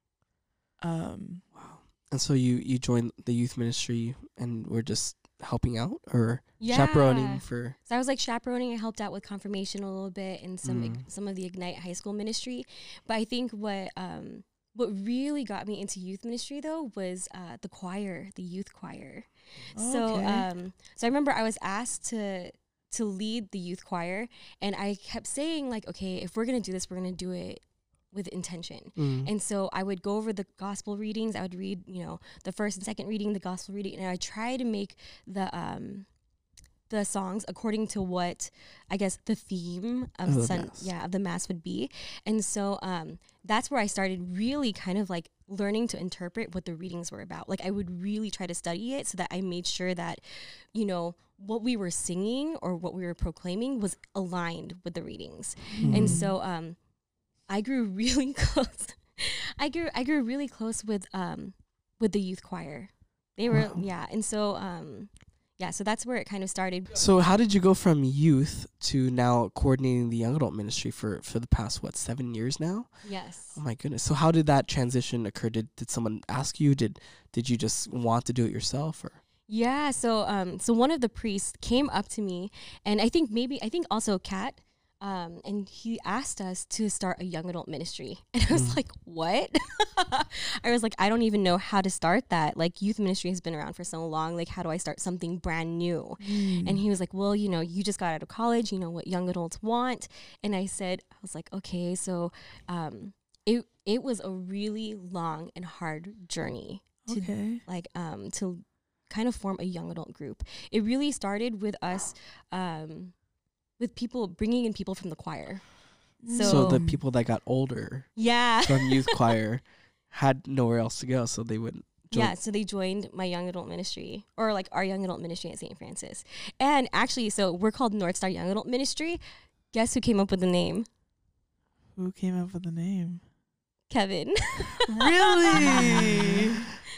Um, wow and so you you joined the youth ministry and we're just helping out or Yeah. chaperoning for So I was like chaperoning. I helped out with confirmation a little bit and some Mm. some of the Ignite High School ministry. But I think what um what really got me into youth ministry though was uh, the choir, the youth choir. So Okay. um so I remember I was asked to to lead the youth choir and I kept saying like okay if we're gonna do this we're gonna do it with intention. Mm. And so I would go over the gospel readings. I would read, you know, the first and second reading, the gospel reading, and I try to make the um the songs according to what I guess the theme of sun, mass. yeah, of the mass would be. And so um that's where I started really kind of like learning to interpret what the readings were about. Like I would really try to study it so that I made sure that, you know, what we were singing or what we were proclaiming was aligned with the readings. And Mm. so um I grew really close. I grew I grew really close with um with the youth choir. They were Wow. yeah, and so um yeah, so that's where it kind of started. So how did you go from youth to now coordinating the young adult ministry for for the past what seven years now? Yes. Oh my goodness! So how did that transition occur? Did did someone ask you? Did did you just want to do it yourself or? Yeah, so um, so one of the priests came up to me, and I think maybe I think also Kat, um, and he asked us to start a young adult ministry, and I was Mm. like, "What?" I was like, "I don't even know how to start that. Like, youth ministry has been around for so long. Like, how do I start something brand new?" Mm. And he was like, "Well, you know, you just got out of college. You know what young adults want." And I said, "I was like, okay, so um, it it was a really long and hard journey to okay. like um to kind of form a young adult group. It really started with us um with people bringing in people from the choir. So, So the people that got older yeah. from youth choir had nowhere else to go, so they would. join- Yeah, so they joined my young adult ministry or like our young adult ministry at St. Francis. And actually, so we're called North Star Young Adult Ministry. Guess who came up with the name? Who came up with the name? Kevin. Really?